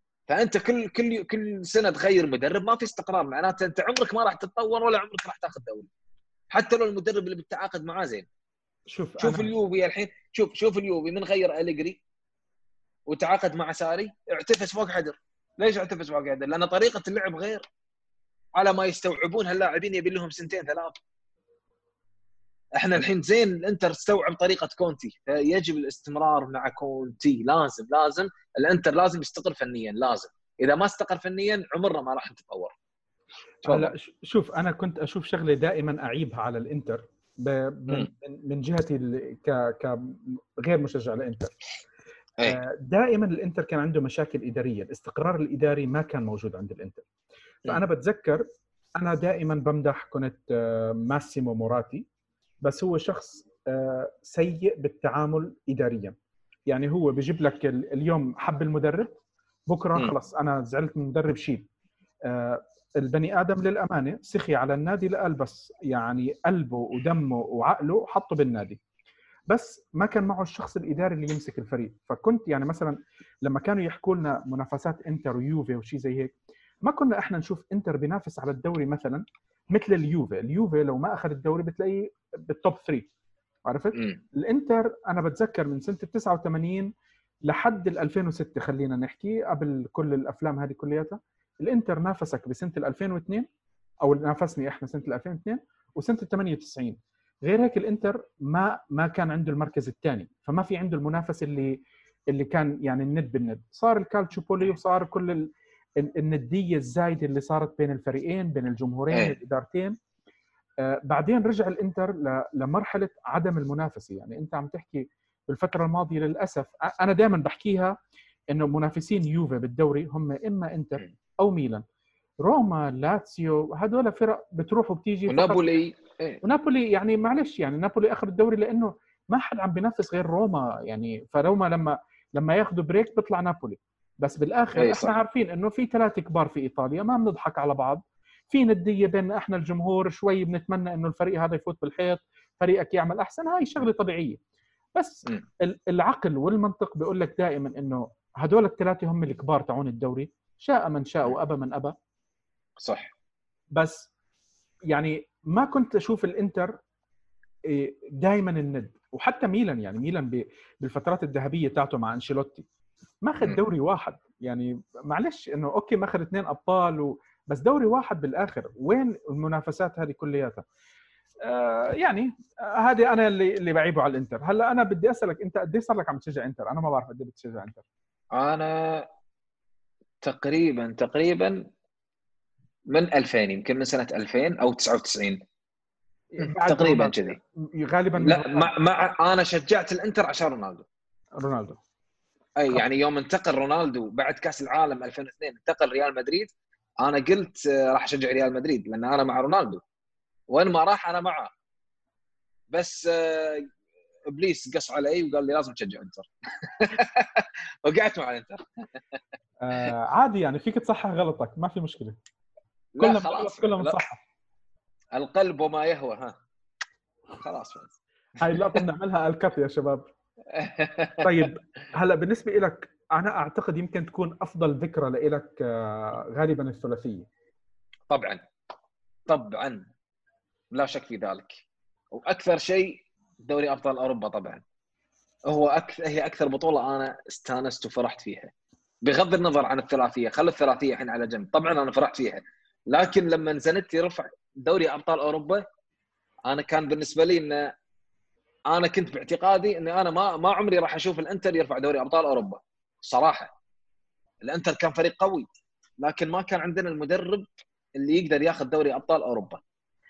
فأنت كل كل كل سنة تغير مدرب ما في استقرار معناته أنت عمرك ما راح تتطور ولا عمرك راح تاخذ دوري. حتى لو المدرب اللي بالتعاقد معاه زين. شوف شوف أنا... اليوفي الحين شوف شوف اليوفي من غير أليجري وتعاقد مع ساري اعتفس فوق حدر. ليش اعتفس فوق حدر؟ لأن طريقة اللعب غير. على ما يستوعبون هاللاعبين يبي لهم سنتين ثلاث إحنا الحين زين الإنتر استوعب طريقة كونتي. فيجب الاستمرار مع كونتي. لازم لازم. الإنتر لازم يستقر فنيا لازم. إذا ما استقر فنيا عمرنا ما راح نتطور. لا شوف أنا كنت أشوف شغلة دائما أعيبها على الإنتر من, من جهتي ك كغير مشجع للانتر إيه. آه، دائما الإنتر كان عنده مشاكل إدارية. الاستقرار الإداري ما كان موجود عند الإنتر. فأنا بتذكر أنا دائما بمدح كنت آه، ماسيمو موراتي. بس هو شخص آه، سيء بالتعامل اداريا. يعني هو بيجيب لك اليوم حب المدرب بكرة خلص أنا زعلت من المدرب شيل آه، البني آدم للأمانة سخي على النادي لقال بس يعني قلبه ودمه وعقله حطه بالنادي. بس ما كان معه الشخص الإداري اللي يمسك الفريق. فكنت يعني مثلا لما كانوا يحكوا لنا منافسات إنتر ويوفي وشي زي هيك ما كنا إحنا نشوف إنتر بينافس على الدوري مثلا مثل اليوفي اليوفي لو ما أخذ الدوري بتلاقيه بالتوب 3 عرفت م. الإنتر أنا بتذكر من سنة ال 89 لحد ال 2006 خلينا نحكي قبل كل الأفلام هذه كلياتها الإنتر نافسك بسنة ال 2002 أو نافسني إحنا سنة ال 2002 وسنة ال 98 غير هيك الإنتر ما ما كان عنده المركز الثاني فما في عنده المنافس اللي اللي كان يعني الند بالند صار الكالتشوبولي وصار كل. الندية الزايدة اللي صارت بين الفريقين بين الجمهورين أيه. الإدارتين. آه بعدين رجع الإنتر لمرحلة عدم المنافسة. يعني أنت عم تحكي بالفترة الماضية للأسف أنا دائما بحكيها إنه منافسين يوفي بالدوري هم إما إنتر أو ميلان. روما لاتسيو هدول فرق بتروح وبتيجي ونابولي إيه. ونابولي يعني معلش يعني نابولي أخذ الدوري لأنه ما حد عم بينافس غير روما. يعني فروما لما لما ياخذوا بريك بيطلع نابولي. بس بالآخر إحنا صح. عارفين إنه في ثلاثة كبار في إيطاليا ما بنضحك على بعض. في ندية بيننا إحنا الجمهور شوي بنتمنى إنه الفريق هذا يفوت بالحيط فريقك يعمل أحسن. هاي شغلة طبيعية. بس. العقل والمنطق بيقول لك دائما إنه هدول الثلاثة هم الكبار تاعون الدوري شاء من شاء وأبى من أبى. صح. بس يعني ما كنت أشوف الإنتر إيه، دائما الند. وحتى ميلان يعني ميلان بالفترات الذهبية تاعته مع أنشيلوتي. ما اخذ دوري واحد. يعني معلش إنه أوكي ما اخذ اثنين أبطال و... بس دوري واحد بالآخر. وين المنافسات هذه كلياتها؟ آه يعني آه هذه أنا اللي اللي بعيبه على الإنتر. هلأ أنا بدي أسألك أنت قد صار لك عم تشجع إنتر؟ أنا ما بعرف قد بتشجع إنتر. أنا تقريبا تقريبا من 2000 يمكن من سنة 2000 أو 99 تقريبا كذي. غالبا لا مع, مع أنا شجعت الإنتر عشان رونالدو. رونالدو. أي يعني يوم انتقل رونالدو بعد كأس العالم 2002 انتقل ريال مدريد أنا قلت آه، راح أشجع ريال مدريد لأن أنا مع رونالدو. وين ما راح أنا معه. بس آه، إبليس قص علي وقال لي لازم تشجع إنتر. وقعت مع الإنتر. آه عادي يعني فيك تصحح غلطك ما في مشكلة. كلنا خلاص. كلنا بنصحح القلب وما يهوى ها. خلاص. هاي اللقطه بنعملها الكت يا شباب. طيب هلأ بالنسبة لك أنا أعتقد يمكن تكون أفضل ذكرى لك آه، غالبا الثلاثية. طبعا طبعا لا شك في ذلك. وأكثر شيء دوري أبطال أوروبا طبعا. هو أكثر هي أكثر بطولة أنا استانست وفرحت فيها. بغض النظر عن الثلاثية خلي الثلاثية الحين على جنب. طبعا أنا فرحت فيها. لكن لما زنتي رفع دوري أبطال أوروبا أنا كان بالنسبة لي إنه أنا كنت باعتقادي إني أنا ما ما عمري راح أشوف الإنتر يرفع دوري أبطال أوروبا صراحة. الإنتر كان فريق قوي لكن ما كان عندنا المدرب اللي يقدر ياخذ دوري أبطال أوروبا.